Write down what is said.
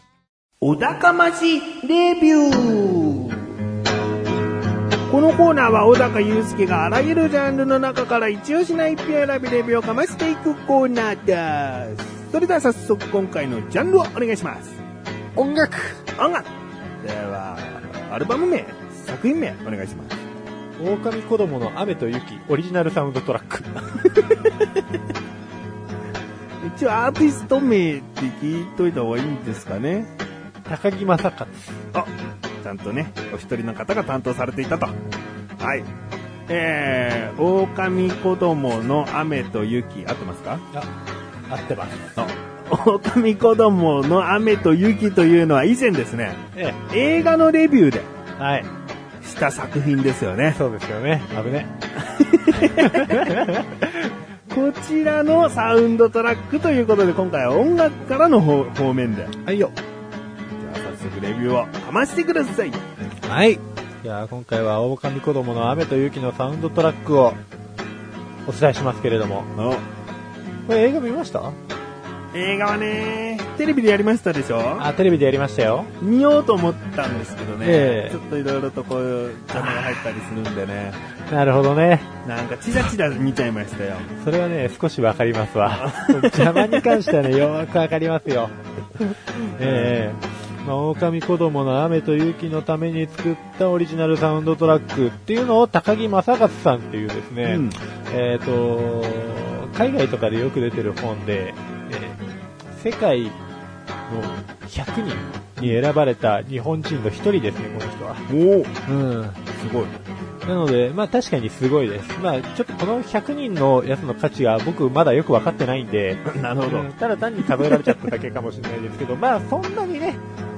お高ましレビューこのコーナーは小高祐介があらゆるジャンルの中から一押しな一品選びレビューをかましていくコーナーですそれでは早速今回のジャンルをお願いします音楽音楽ではアルバム名作品名お願いします狼子供の雨と雪、オリジナルサウンドトラック。 一応アーティスト名って聞いといた方がいいんですかね高木正勝。あ、ちゃんとね、お一人の方が担当されていたと。はい。えー、狼子供の雨と雪、合ってますかあ、合ってます。あ、狼子供の雨と雪というのは以前ですね、え映画のレビューでえ。はい。した作品ですよね。そうですよね。危ね。こちらのサウンドトラックということで、今回は音楽からの方方面で。じはいよ。ゃあ早速レビューをかましてください。はい。じゃあ今回は狼子供の雨と雪のサウンドトラックをお伝えしますけれども。おこれ映画見ました映画はね、テレビでやりましたでしょあ、テレビでやりましたよ。見ようと思ったんですけどね、ええちょっといろいろとこう邪魔が入ったりするんでね、なるほどね。なんかチラチラ見ちゃいましたよ。それはね、少しわかり ますわ。邪魔に関してはね、よーくわかりますよ。ええまあ、狼子供の雨と雪のために作ったオリジナルサウンドトラックっていうのを高木正勝さんっていうですね、うんえっ、と、海外とかでよく出てる本で、えー世界の100人に選ばれた日本人の一人ですね、この人は。おおうん。すごい。 なので、まあ確かにすごいです。まあちょっとこの100人のやつの価値が僕まだよく分かってないんで、なるほどうんただ単に数えられちゃっただけかもしれないですけど、まあそんなにね、